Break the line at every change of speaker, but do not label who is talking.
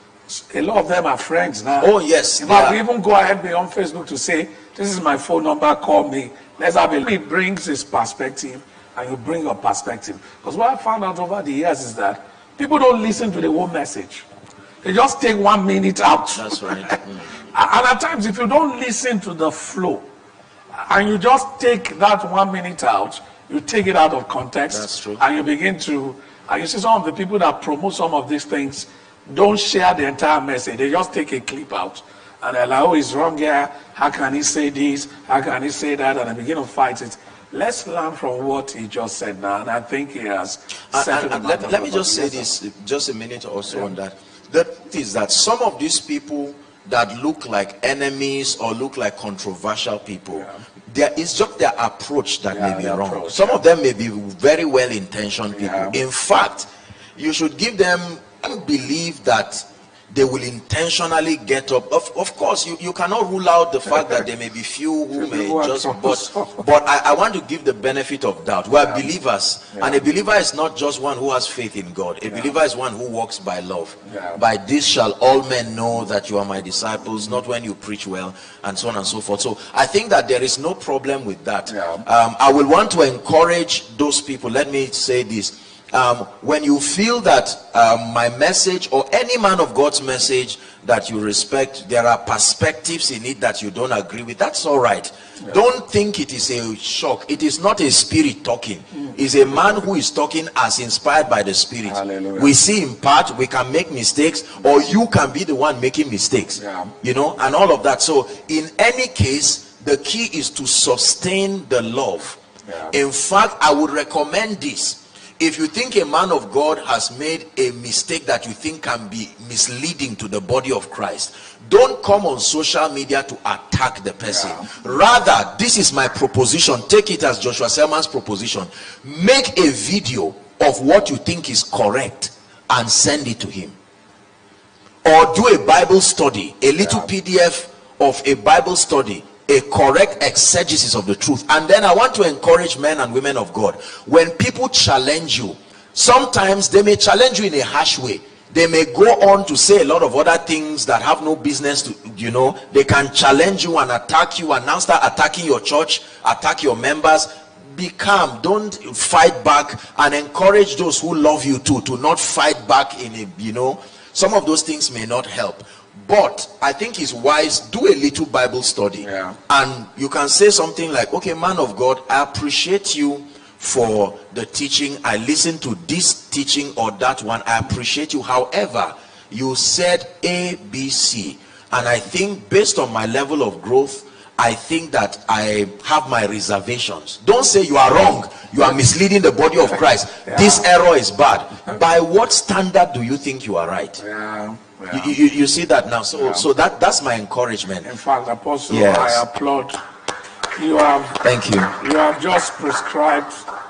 a lot of them are friends now.
Oh, yes,
In fact, we even go ahead beyond Facebook to say, this is my phone number, call me. Let's have a He brings his perspective and you bring your perspective. Because what I found out over the years is that people don't listen to the whole message. They just take one minute out.
That's right. Mm.
And at times, if you don't listen to the flow and you just take that one minute out, you take it out of context.
That's true.
And you begin to, and you see some of the people that promote some of these things don't share the entire message. They just take a clip out. And they're like, oh, he's wrong here. How can he say this? How can he say that? And they begin to fight it. Let's learn from what he just said now. And I think he has
And-
settled
and- let, let me just say this just a minute or so on that the thing is that some of these people that look like enemies or look like controversial people there is just their approach that
Yeah,
may be wrong
approach,
some
yeah.
of them may be very well intentioned people
Yeah.
in fact you should give them believe that they will intentionally get up of, of course you, you cannot rule out the fact that there may be few who may just but but I, I want to give the benefit of doubt. We are believers, and a believer is not just one who has faith in God. A believer is one who walks by love.
Yeah.
By this shall all men know that you are my disciples, not when you preach well, and so on and so forth. So I think that there is no problem with that.
Yeah.
Um, I will want to encourage those people. Let me say this. Um, when you feel that um, my message or any man of God's message that you respect, there are perspectives in it that you don't agree with, that's all right. Don't think it is a shock. It is not a spirit talking, it's a man who is talking as inspired by the spirit.
Hallelujah.
We see in part, we can make mistakes, or you can be the one making mistakes,
Yeah.
you know, and all of that. So, in any case, the key is to sustain the love
Yeah.
In fact, I would recommend this. If you think a man of God has made a mistake that you think can be misleading to the body of Christ, don't come on social media to attack the person.
Yeah.
Rather, this is my proposition. Take it as Joshua Selman's proposition. Make a video of what you think is correct and send it to him. Or do a Bible study, a little
Yeah.
PDF of a Bible study, a correct exegesis of the truth. And then I want to encourage men and women of God. When people challenge you, sometimes they may challenge you in a harsh way. They may go on to say a lot of other things that have no business to, you know, they can challenge you and attack you and now start attacking your church, attack your members. Be calm, don't fight back and encourage those who love you too to not fight back in a, you know, some of those things may not help. But i think it's wise do a little bible study.
Yeah.
and you can say something like okay man of god i appreciate you for the teaching. I listened to this teaching or that one. I appreciate you. However you said a b c. And i think based on my level of growth i think that i have my reservations don't say you are wrong you are misleading the body of christ this error is bad by what standard do you think you are right
Yeah.
you,
yeah.
you, you see that now so so that that's my encouragement
In fact, Apostle,
Yes.
I applaud. You have
thank you
you have just prescribed